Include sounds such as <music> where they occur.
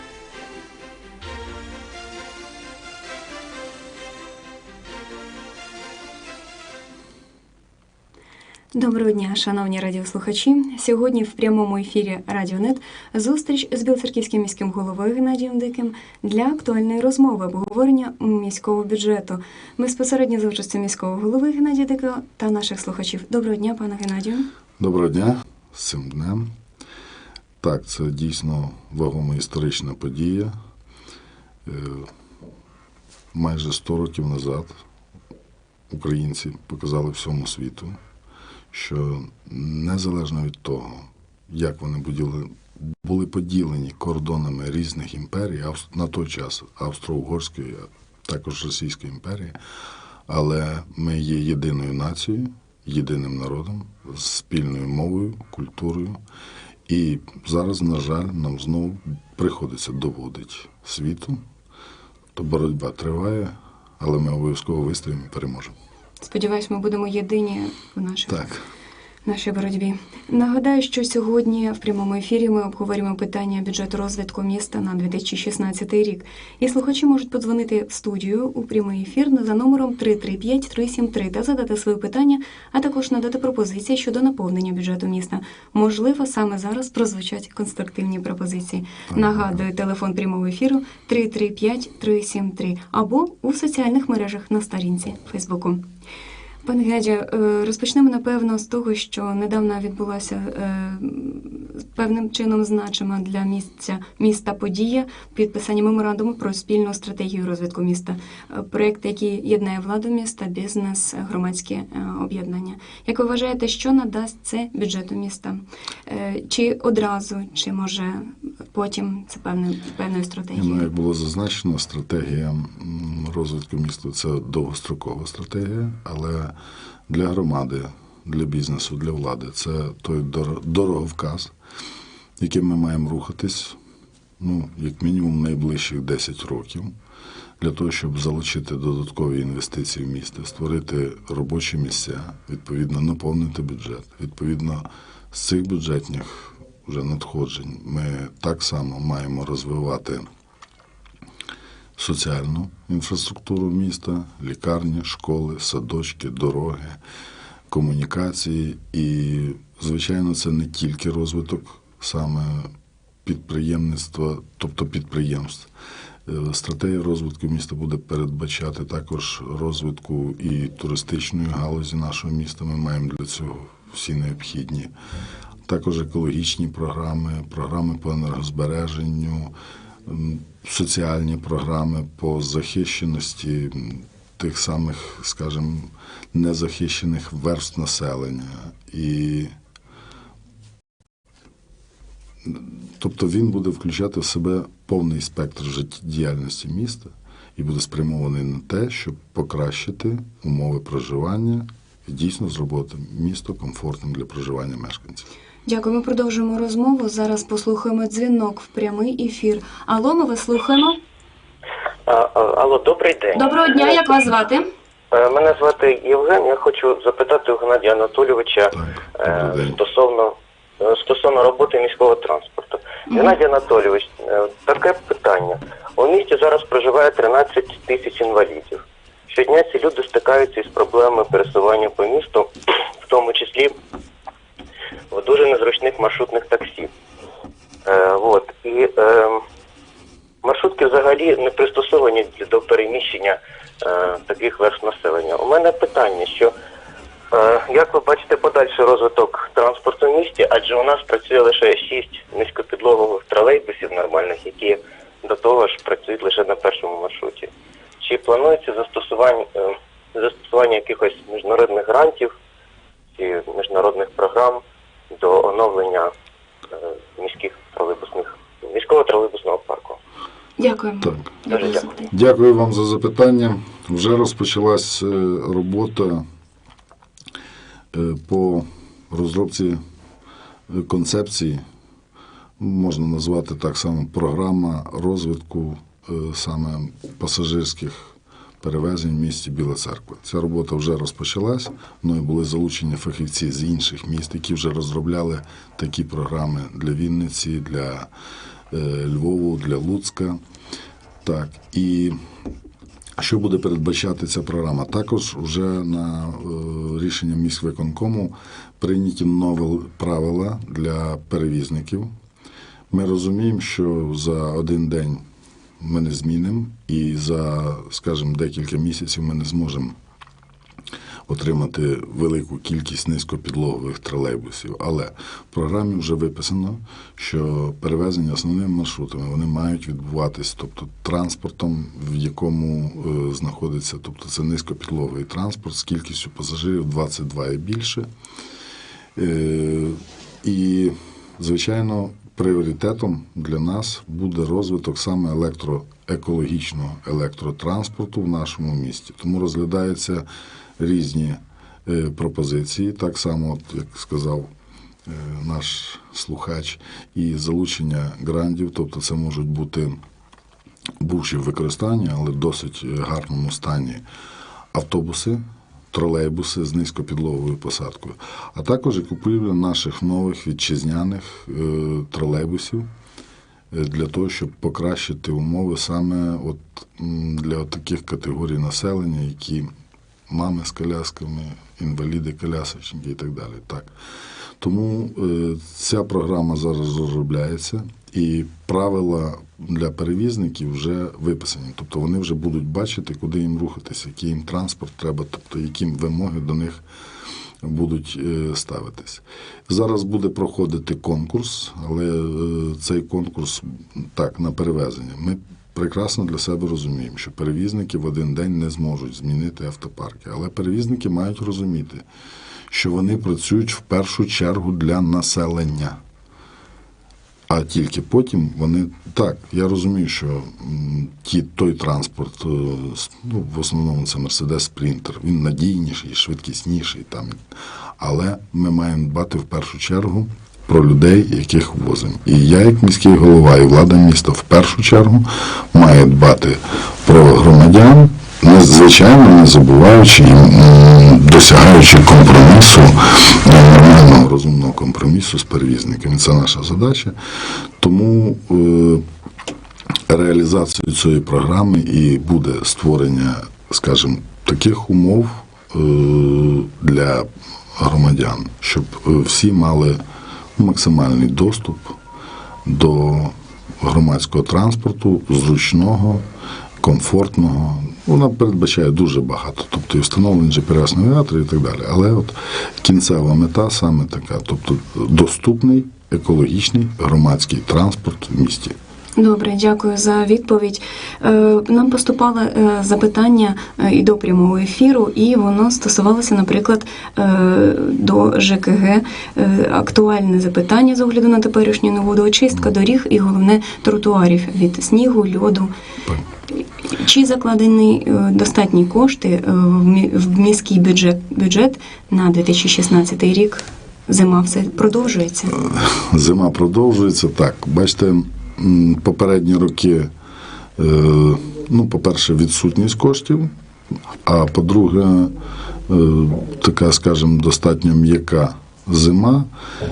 Доброго дня, шановні радіослухачі. Сьогодні в прямому ефірі Радіонет зустріч з Білоцерківським міським головою Геннадієм Диким для актуальної розмови обговорення міського бюджету. Безпосередньо за участю міського голови Геннадія Дикого та наших слухачів. Доброго дня, пане Геннадію. Доброго дня з цим днем. Так, це дійсно вагома історична подія. Е, Майже 100 років назад українці показали всьому світу, що незалежно від того, як вони буділи, були поділені кордонами різних імперій, на той час Австро-Угорської, а також Російської імперії, але ми є єдиною нацією, єдиним народом з спільною мовою, культурою. І зараз, на жаль, нам знову приходиться доводити світу. То боротьба триває, але ми обов'язково вистоїмо і переможемо. Сподіваюсь, ми будемо єдині в наших Так. Нашій боротьбі. Нагадаю, що сьогодні в прямому ефірі ми обговорюємо питання бюджету розвитку міста на 2016 рік. І слухачі можуть подзвонити в студію у прямий ефір за номером 335-373 та задати свої питання, а також надати пропозиції щодо наповнення бюджету міста. Можливо, саме зараз прозвучать конструктивні пропозиції. Нагадую, телефон прямого ефіру 335-373 або у соціальних мережах на сторінці Фейсбуку. Пане Геннадію, е, розпочнемо напевно з того, що недавно відбулася е, певним чином значима для місця міста подія підписання меморандуму про спільну стратегію розвитку міста. Е, Проєкт, який єднає владу міста, бізнес, громадські е, об'єднання. Як ви вважаєте, що надасть це бюджету міста? Чи одразу, чи може потім це певне певною Ну, стратегією? як було зазначено, стратегія розвитку міста це довгострокова стратегія, але для громади, для бізнесу, для влади це той дор- дороговказ, яким ми маємо рухатись, ну, як мінімум, найближчих 10 років, для того, щоб залучити додаткові інвестиції в місто, створити робочі місця, відповідно, наповнити бюджет. Відповідно, з цих бюджетних вже надходжень ми так само маємо розвивати соціальну інфраструктуру міста, лікарні, школи, садочки, дороги, комунікації. І, звичайно, це не тільки розвиток саме підприємництва, тобто підприємств. Е, Стратегія розвитку міста буде передбачати також розвитку і туристичної галузі нашого міста. Ми маємо для цього всі необхідні. Також екологічні програми, програми по енергозбереженню, соціальні програми по захищеності тих самих, скажімо, незахищених верств населення. І Тобто він буде включати в себе повний спектр життєдіяльності міста і буде спрямований на те, щоб покращити умови проживання і дійсно зробити місто комфортним для проживання мешканців. Дякую. Ми продовжуємо розмову. Зараз послухаємо дзвінок в прямий ефір. Алло, ми вас слухаємо. А, а, Алло, добрий день. Доброго дня, як вас звати? Е, Мене звати Євген. Я хочу запитати у Геннадія Анатолійовича Так, е, добрий день. стосовно е, стосовно роботи міського транспорту. Геннадій Анатолійович, е, таке питання. У місті зараз проживає 13 тисяч інвалідів. Щодня ці люди стикаються із проблемами пересування по місту, <clears throat> в тому числі в дуже незручних маршрутних таксі. Е, от. І е, маршрутки взагалі не пристосовані до переміщення е, таких верств населення. У мене питання, що е, як ви бачите подальший розвиток транспорту в місті, адже у нас працює лише 6 низькопідлогових тролейбусів нормальних, які до того ж працюють лише на першому маршруті. Чи планується застосування, е, застосування якихось міжнародних грантів чи міжнародних програм до оновлення е, міських тролейбусних міського тролейбусного парку? Дякуємо. Так. Дякую Дуже. Дякую вам за запитання. Вже розпочалась е, робота е, по розробці концепції, можна назвати так само програма розвитку саме пасажирських перевезень в місті Біла Церква. Ця робота вже розпочалась. І були залучені фахівці з інших міст, які вже розробляли такі програми для Вінниці, для е, Львову, для Луцька. Так, і що буде передбачати ця програма? Також вже на е, рішення міськвиконкому прийняті нові правила для перевізників. Ми розуміємо, що за один день ми не змінимо, і за, скажімо, декілька місяців ми не зможемо отримати велику кількість низькопідлогових тролейбусів. Але в програмі вже виписано, що перевезення основними маршрутами вони мають відбуватись, тобто транспортом, в якому е, знаходиться, тобто це низькопідлоговий транспорт з кількістю пасажирів 22 і більше. Е, І, звичайно, пріоритетом для нас буде розвиток саме електроекологічного електротранспорту в нашому місті. Тому розглядаються різні е, пропозиції, так само, от, як сказав е, наш слухач, і залучення грантів, тобто це можуть бути бувші в використанні, але в досить гарному стані автобуси, тролейбуси з низькопідлоговою посадкою, а також і купівля наших нових вітчизняних е, тролейбусів е, для того, щоб покращити умови саме от, для таких категорій населення, які мами з колясками, інваліди, колясочники і так далі. Так. Тому е, ця програма зараз розробляється, і правила для перевізників вже виписані. Тобто вони вже будуть бачити, куди їм рухатися, який їм транспорт треба, тобто які вимоги до них будуть е, ставитись. Зараз буде проходити конкурс, але е, цей конкурс так на перевезення. Ми прекрасно для себе розуміємо, що перевізники в один день не зможуть змінити автопарки, але перевізники мають розуміти, що вони працюють в першу чергу для населення. А тільки потім вони так, я розумію, що ті, той транспорт, е, ну, в основному це Мерседес Спринтер, він надійніший, швидкісніший там. Але ми маємо дбати в першу чергу про людей, яких возимо. І я, як міський голова, і влада міста в першу чергу має дбати про громадян, не звичайно не забуваючи і досягаючи компромісу, е, розумного компромісу з перевізниками. Це наша задача. Тому е, реалізацією цієї програми і буде створення, скажімо, таких умов е, для громадян, щоб е, всі мали максимальний доступ до громадського транспорту, зручного, комфортного. Вона передбачає дуже багато, тобто і встановлення GPS-навігатора і так далі. Але от кінцева мета саме така, тобто доступний екологічний громадський транспорт в місті. Добре, дякую за відповідь. Е, Нам поступало е, запитання е, і до прямого ефіру, і воно стосувалося, наприклад, до ЖКГ. Актуальне запитання з огляду на теперішню нову очистка доріг і головне тротуарів від снігу, льоду. Чи закладені достатні кошти в міський бюджет, бюджет на 2016 рік? Зима все продовжується. Зима продовжується. Так, бачите, попередні роки, е, ну, по-перше, відсутність коштів, а по-друге, е, така, скажімо, достатньо м'яка зима,